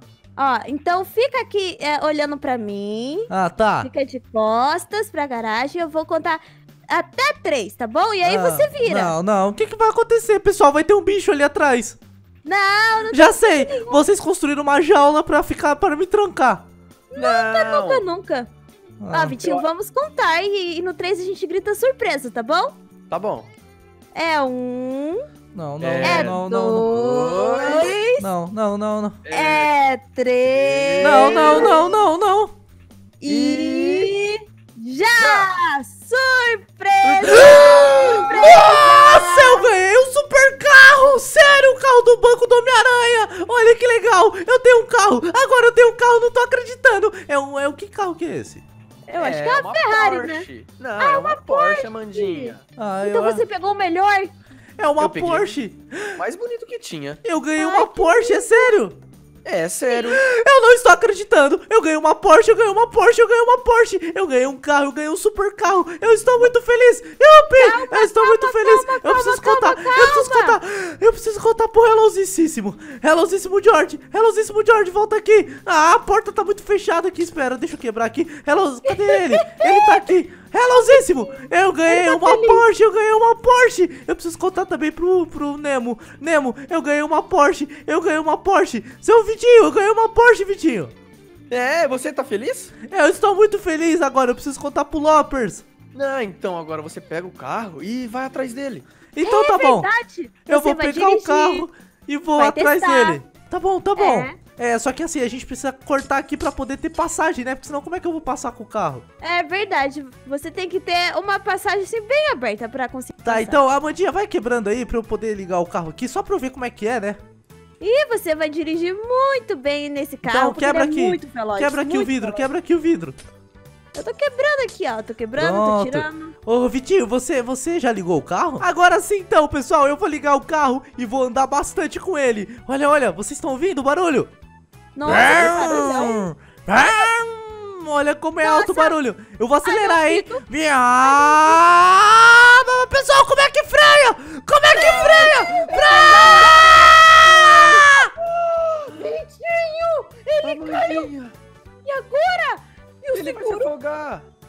Ó, então fica aqui é, olhando pra mim. Ah, tá. Fica de costas pra garagem. Eu vou contar até três, tá bom? E aí Ah, você vira. Não, não. O que, que vai acontecer, pessoal? Vai ter um bicho ali atrás. Não, não Já sei. Vocês construíram uma jaula pra ficar para me trancar. Não, nunca, nunca. Ah, Ó, Vitinho, vamos contar. E, e no três a gente grita surpresa, tá bom? Tá bom. É um. Não, não, É não, não, não. dois. Não, não, não, não. É três. Não, não, não, não, não. E. Já! Nossa, eu ganhei um super carro! Sério, o carro do banco do Homem-Aranha! Olha que legal! Eu tenho um carro! Agora eu tenho um carro, não tô acreditando! É um. É o que carro que é esse? Eu acho que é uma Ferrari, né? Porsche. Não, é uma Porsche, Amandinha. Ah, Então eu- você pegou o melhor? É uma. Porsche! Mais bonito que tinha. Eu ganhei uma Porsche, é sério! É, sério. Eu não estou acreditando! Eu ganhei uma Porsche, eu ganhei uma Porsche, eu ganhei uma Porsche! Eu ganhei um carro, eu ganhei um super carro! Eu estou muito feliz! Eu, eu estou muito feliz! eu preciso contar! eu preciso contar! Eu preciso contar pro Hellosíssimo! Hellosíssimo George! Hellosíssimo George, volta aqui! Ah, a porta tá muito fechada aqui, espera, deixa eu quebrar aqui. Hellos, cadê ele? Ele tá aqui! Hellozíssimo! Eu ganhei tá uma feliz. Porsche, eu ganhei uma Porsche! Eu preciso contar também pro, pro Nemo. Nemo, eu ganhei uma Porsche, eu ganhei uma Porsche! Seu Vitinho, eu ganhei uma Porsche, Vitinho! É, você tá feliz? Eu estou muito feliz agora, eu preciso contar pro Loppers. Não, então agora você pega o carro e vai atrás dele. Então tá é bom, verdade. eu Você vou vai pegar o dirigir. carro e vou Vai atrás testar. dele. Tá bom, tá bom. É. É, só que assim, a gente precisa cortar aqui pra poder ter passagem, né? Porque senão como é que eu vou passar com o carro? É verdade. Você tem que ter uma passagem assim bem aberta pra conseguir. Tá, passar. então, Amandinha, vai quebrando aí pra eu poder ligar o carro aqui, só pra eu ver como é que é, né? E você vai dirigir muito bem nesse carro. Então, quebra é aqui. muito veloz, quebra aqui o vidro, veloz. quebra aqui o vidro. Eu tô quebrando aqui, ó. Tô quebrando, Pronto. tô tirando. Ô, Vitinho, você, você já ligou o carro? Agora sim, então, pessoal, eu vou ligar o carro e vou andar bastante com ele. Olha, olha, vocês estão ouvindo o barulho? Nossa. Vrrm, Olha como é Nossa. alto o barulho. Eu vou acelerar, Ai, hein? Pessoal, como é que freia? Como é que freia? Freia! Vitinho! Ele caiu! Amandinha, E agora? E o ele seguro?